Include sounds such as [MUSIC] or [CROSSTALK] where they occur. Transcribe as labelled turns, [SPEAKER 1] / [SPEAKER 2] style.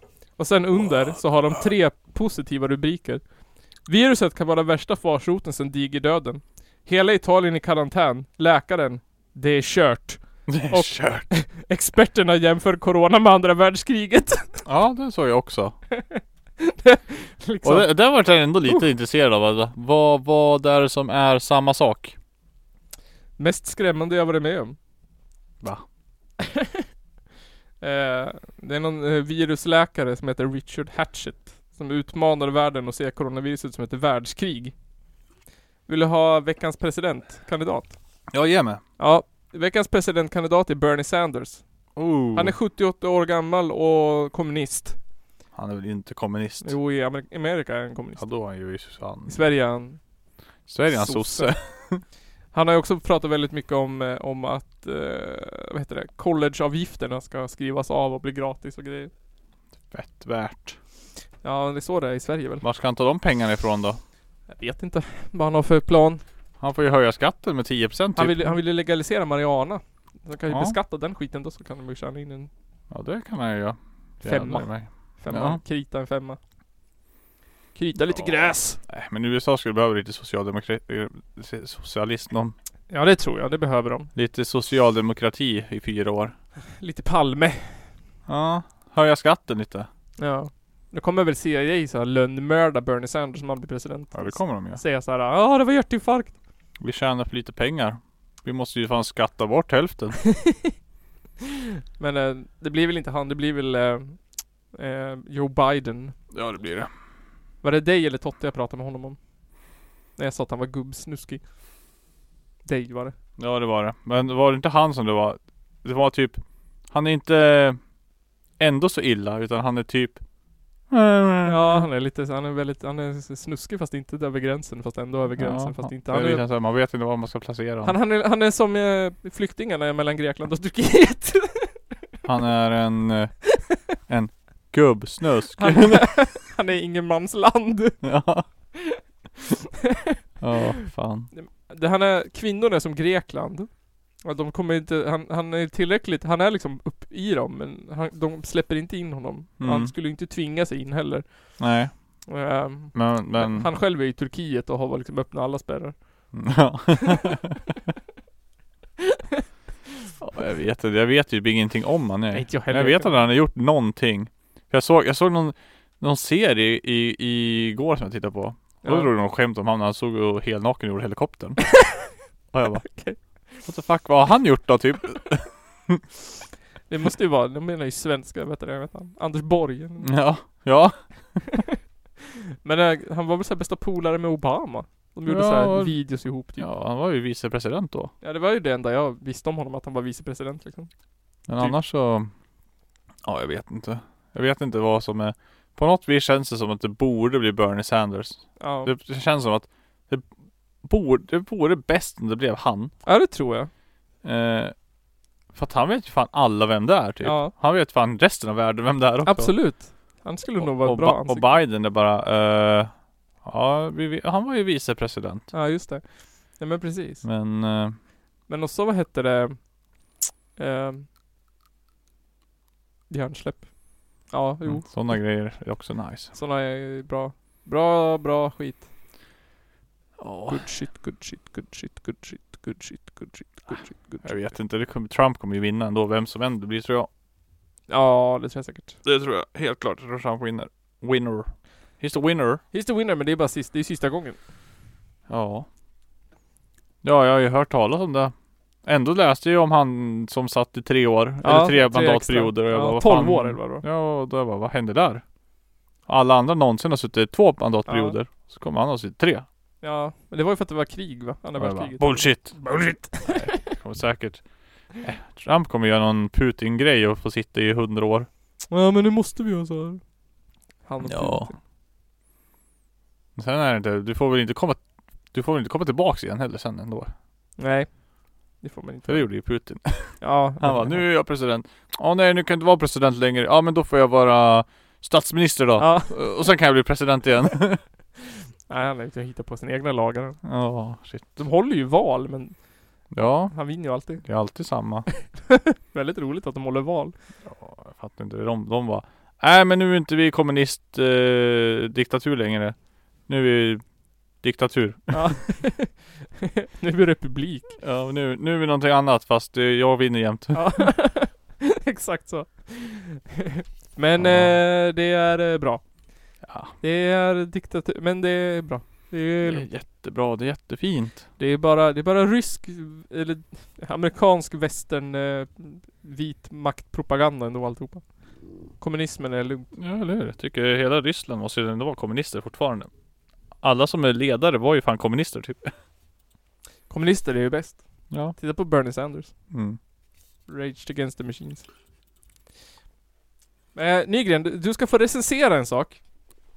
[SPEAKER 1] Och sen under så har de tre positiva rubriker Viruset kan vara värsta farsoten sedan digerdöden Hela Italien i karantän Läkaren Det är kört Och-
[SPEAKER 2] Kört.
[SPEAKER 1] Experterna jämför Corona med andra världskriget [LAUGHS]
[SPEAKER 2] Ja, det såg jag också.
[SPEAKER 1] liksom.
[SPEAKER 2] Och det, där vart jag ändå lite intresserad av. alltså. Vad, vad är det som är samma sak?
[SPEAKER 1] Mest skrämmande jag varit med om
[SPEAKER 2] Va?
[SPEAKER 1] [LAUGHS] Eh, det är någon eh, virusläkare som heter Richard Hatchett Som utmanar världen och ser coronaviruset som ett världskrig Vill du ha veckans presidentkandidat?
[SPEAKER 2] Ja, ge mig.
[SPEAKER 1] Ja, veckans presidentkandidat är Bernie Sanders
[SPEAKER 2] Oh.
[SPEAKER 1] Han är 78 år gammal och kommunist
[SPEAKER 2] han är väl inte kommunist?
[SPEAKER 1] Jo, i Amer- Amerika är han kommunist
[SPEAKER 2] Ja, då är han ju i han...
[SPEAKER 1] I Sverige är han
[SPEAKER 2] Sverige är han
[SPEAKER 1] Sosse.
[SPEAKER 2] sosse.
[SPEAKER 1] Han har ju också pratat väldigt mycket om, eh, om att, eh, vad heter det, collegeavgifterna ska skrivas av och bli gratis och grejer
[SPEAKER 2] Fett värt.
[SPEAKER 1] Ja, det är så det är i Sverige väl?
[SPEAKER 2] Var ska han ta de pengarna ifrån då?
[SPEAKER 1] Jag vet inte vad han har för plan
[SPEAKER 2] Han får ju höja skatten med 10% typ.
[SPEAKER 1] Han ville han vill legalisera marijuana. De kan ju
[SPEAKER 2] Ja.
[SPEAKER 1] beskatta den skiten då så kan de ju tjäna in en
[SPEAKER 2] Ja, det kan han ju göra. Jävlar
[SPEAKER 1] Femma.
[SPEAKER 2] i mig.
[SPEAKER 1] femma.
[SPEAKER 2] Ja.
[SPEAKER 1] Krita en femma. Krita lite
[SPEAKER 2] Ja.
[SPEAKER 1] gräs.
[SPEAKER 2] Nej, men USA skulle behöva lite socialdemokrati... eh, Socialist någon.
[SPEAKER 1] Ja det tror jag, det behöver de.
[SPEAKER 2] Lite socialdemokrati i fyra år.
[SPEAKER 1] Lite Palme.
[SPEAKER 2] Ja, höja skatten lite.
[SPEAKER 1] Ja. Nu kommer väl CIA så här lönnmörda Bernie Sanders om han blir president.
[SPEAKER 2] Ja, det kommer de ju.
[SPEAKER 1] Säga så här, ja det var hjärtinfarkt.
[SPEAKER 2] Vi tjänar för lite pengar. Vi måste ju fan skatta
[SPEAKER 1] [LAUGHS]
[SPEAKER 2] bort hälften.
[SPEAKER 1] Men eh, det blir väl inte han, det blir väl eh, eh, Joe Biden.
[SPEAKER 2] Ja det blir det.
[SPEAKER 1] Var det dig eller Totte jag pratade med honom om? När jag sa att han var gubbsnuskig. Dig var det.
[SPEAKER 2] Ja det var det. Men var det inte han som det var? Det var typ Han är inte ändå så illa utan han är typ
[SPEAKER 1] Ja han är lite, han är väldigt, han är snuskig fast inte över gränsen fast ändå över gränsen fast inte han
[SPEAKER 2] han
[SPEAKER 1] är,
[SPEAKER 2] känns så här, Man vet inte var man ska placera
[SPEAKER 1] han,
[SPEAKER 2] honom.
[SPEAKER 1] han, är, han är som eh, flyktingarna mellan Grekland och Turkiet.
[SPEAKER 2] Han är en eh, En
[SPEAKER 1] [LAUGHS]
[SPEAKER 2] gubbsnusk.
[SPEAKER 1] Han, [LAUGHS] han är ingenmansland. [LAUGHS]
[SPEAKER 2] ja. Ja fan.
[SPEAKER 1] Det, han är, kvinnorna är som Grekland. Ja, De kommer inte, han, han är tillräckligt, han är liksom upp i dem men han, de släpper inte in honom.
[SPEAKER 2] Mm.
[SPEAKER 1] Han skulle inte tvinga sig in heller.
[SPEAKER 2] Nej
[SPEAKER 1] Ehm,
[SPEAKER 2] men men.
[SPEAKER 1] Han själv är i Turkiet och har liksom öppnat alla spärrar.
[SPEAKER 2] Ja. Ja, jag vet inte, jag vet ju ingenting om han är.
[SPEAKER 1] Nej, inte jag
[SPEAKER 2] Men
[SPEAKER 1] heller.
[SPEAKER 2] jag vet att han har gjort någonting. För Jag såg, jag såg någon någon serie i, i igår som jag tittade på Och då
[SPEAKER 1] Ja.
[SPEAKER 2] drog de skämt om han, han såg ju helnaken ur
[SPEAKER 1] [LAUGHS]
[SPEAKER 2] helikoptern Och jag bara
[SPEAKER 1] Okej.
[SPEAKER 2] What the fuck, vad har han gjort
[SPEAKER 1] [LAUGHS]
[SPEAKER 2] då typ?
[SPEAKER 1] Det måste ju vara, de menar ju svenska, vet du, jag vet inte. Anders Borg.
[SPEAKER 2] Ja, ja
[SPEAKER 1] Men eh, han var väl såhär bästa polare med Obama? De gjorde
[SPEAKER 2] Ja,
[SPEAKER 1] såhär
[SPEAKER 2] och-
[SPEAKER 1] videos ihop typ.
[SPEAKER 2] Ja, han var ju vicepresident då
[SPEAKER 1] Ja det var ju det enda jag visste om honom, att han var vicepresident liksom.
[SPEAKER 2] Men
[SPEAKER 1] Typ.
[SPEAKER 2] annars så Ja, jag vet inte Jag vet inte vad som är På något vis känns det som att det borde bli Bernie Sanders
[SPEAKER 1] Ja.
[SPEAKER 2] Det det känns som att det borde, det vore bäst om det blev han.
[SPEAKER 1] ja det tror jag.
[SPEAKER 2] Eh, för att han vet ju fan alla vem det är typ.
[SPEAKER 1] Ja.
[SPEAKER 2] Han vet fan resten av världen vem det är också.
[SPEAKER 1] Absolut. Han skulle nog vara
[SPEAKER 2] och,
[SPEAKER 1] ett bra
[SPEAKER 2] Ba- och
[SPEAKER 1] ansikte.
[SPEAKER 2] Biden är bara eh, Ja, vi, vi, han var ju vicepresident.
[SPEAKER 1] Ja just det. Ja men precis.
[SPEAKER 2] Men eh,
[SPEAKER 1] Men också vad hette det? Ehm... Hjärnsläpp. Ja, jo.
[SPEAKER 2] mm, sådana grejer är också nice.
[SPEAKER 1] Sådana är ju bra. Bra, bra skit.
[SPEAKER 2] Ja,
[SPEAKER 1] Good shit, good shit, good shit, good shit, good shit, good shit, good shit, good shit.
[SPEAKER 2] jag vet inte. Det kommer, Trump kommer ju vinna ändå. Vem som än det blir tror jag.
[SPEAKER 1] Ja, det tror jag säkert.
[SPEAKER 2] Det tror jag. Helt klart. Jag tror Trump vinner. Winner. He's the winner.
[SPEAKER 1] He's the winner, men det är bara sist, det är sista gången.
[SPEAKER 2] Ja. Ja, jag har ju hört talas om det. Ändå läste jag om han som satt i tre år, eller tre
[SPEAKER 1] extra.
[SPEAKER 2] mandatperioder och jag bara,
[SPEAKER 1] Ja,
[SPEAKER 2] vad
[SPEAKER 1] 12
[SPEAKER 2] fan?
[SPEAKER 1] år eller vad det var.
[SPEAKER 2] Ja, och då jag bara, vad hände där? Alla andra någonsin har suttit i två mandatperioder, så kommer han ha suttit tre.
[SPEAKER 1] Ja, men det var ju för att det var krig va? Andra
[SPEAKER 2] Och jag bara,
[SPEAKER 1] världskriget.
[SPEAKER 2] bullshit! Bullshit! Nej, kommer säkert. Eh, Trump kommer göra någon Putin-grej och få sitta i hundra år.
[SPEAKER 1] Ja men nu måste vi göra så här. Han och
[SPEAKER 2] Ja.
[SPEAKER 1] Putin.
[SPEAKER 2] Men Sen är det inte, du får väl inte komma, du får väl inte komma tillbaks igen heller sen ändå?
[SPEAKER 1] Nej. Det får man inte.
[SPEAKER 2] För det gjorde ju Putin.
[SPEAKER 1] Ja.
[SPEAKER 2] Han bara, nu är jag president. Ja nej nu kan jag inte vara president längre. Ja men då får jag vara statsminister då.
[SPEAKER 1] Ja.
[SPEAKER 2] Och sen kan jag bli president igen. [LAUGHS]
[SPEAKER 1] Nej han har ju hittat på sina egna lagar.
[SPEAKER 2] Ja, shit.
[SPEAKER 1] De håller ju val men
[SPEAKER 2] Ja,
[SPEAKER 1] han vinner ju alltid.
[SPEAKER 2] det är alltid samma.
[SPEAKER 1] Väldigt roligt att de håller val. [LAUGHS]
[SPEAKER 2] Ja, jag fattar inte. De, de bara, nej men nu är inte vi kommunistdiktatur eh, diktatur längre. Nu är vi diktatur.
[SPEAKER 1] Ja. nu är vi republik.
[SPEAKER 2] Ja, nu, nu är vi någonting annat fast eh, jag vinner jämt.
[SPEAKER 1] Ja. [LAUGHS] Exakt så. men
[SPEAKER 2] Ja.
[SPEAKER 1] eh, det är eh, bra.
[SPEAKER 2] Ja. Mm.
[SPEAKER 1] Det är diktatur, men det är bra. Det
[SPEAKER 2] Det
[SPEAKER 1] är,
[SPEAKER 2] är
[SPEAKER 1] lugnt.
[SPEAKER 2] jättebra, det är jättefint.
[SPEAKER 1] det är bara, det är bara rysk, eller amerikansk västern, eh, vit maktpropaganda ändå alltihopa. Kommunismen är lugnt.
[SPEAKER 2] Ja eller hur. Jag tycker hela Ryssland måste ju ändå vara kommunister fortfarande. Alla som är ledare var ju fan kommunister typ.
[SPEAKER 1] Kommunister är ju bäst.
[SPEAKER 2] Ja.
[SPEAKER 1] Titta på Bernie Sanders.
[SPEAKER 2] Mm.
[SPEAKER 1] Raged Against the Machines. Eh, Nygren, du, du ska få recensera en sak.